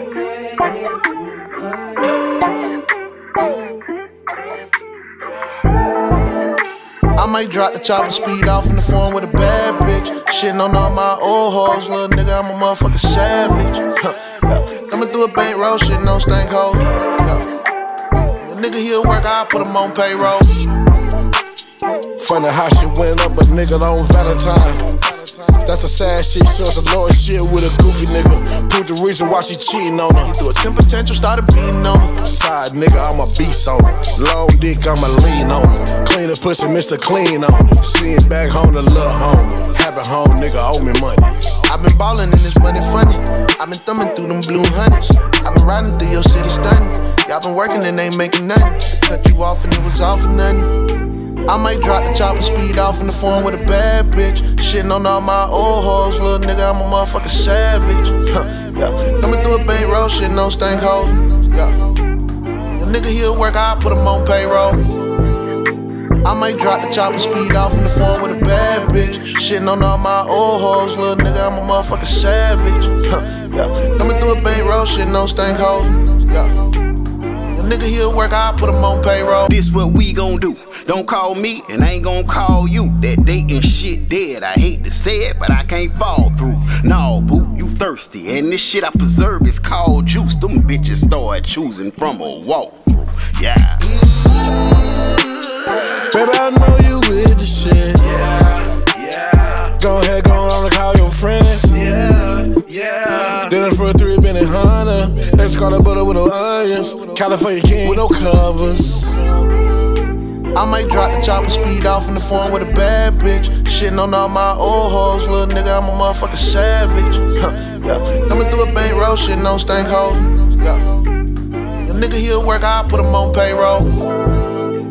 might drop the chopper speed off in the phone with a bad bitch. Shitting on all my old hoes, little nigga, I'm a motherfucking savage. Huh, yeah. Coming through a bankroll, shitting on stank hole. Yeah. Nigga he'll work, I put him on payroll. Funny how she went up a nigga on Valentine. That's a sad shit, so it's a low shit with a goofy nigga. Prove the reason why she cheating on her. He threw a 10 potential, started beating on her. Side nigga, I'm a beast on her. Long dick, I'm a lean on her. Clean the pussy, Mr. Clean on her. Seeing back home to little homie. Having home nigga owe me money. I've been ballin' in this money funny. I've been thumbing through them blue hundreds. I've been riding through your city stunning. Y'all been working and ain't making nothing. Cut you off and it was all for nothing. I might drop the chopper speed off in the phone with a bad bitch. Shitting on all my old hoes, little nigga, I'm a motherfucking savage. Huh, yeah. Coming through a bankroll, shitting on stank hoes. Yeah. A nigga he'll work, I put him on payroll. I might drop the chopper speed off in the phone with a bad bitch. Shitting on all my old hoes, little nigga, I'm a motherfucking savage. Huh, yeah. Coming through a bankroll, shitting on stank hoes. Yeah. A nigga he'll work, I put him on payroll. This what we gon' do. Don't call me, and I ain't gon' call you. That dating shit dead. I hate to say it, but I can't fall through. No, boo, you thirsty, and this shit I preserve is called juice. Them bitches start choosing from a walkthrough. Yeah. Baby, I know Yeah. Dinner for a three minute hunter. Let's call it butter with no onions. California king with no covers. I might drop the chopper speed off in the phone with a bad bitch. Shitting on all my old hoes, little nigga, I'm a motherfucking savage. Huh, yeah. Coming through a bankroll, shitting on stank hoes. Yeah. A nigga he'll work, I put him on payroll.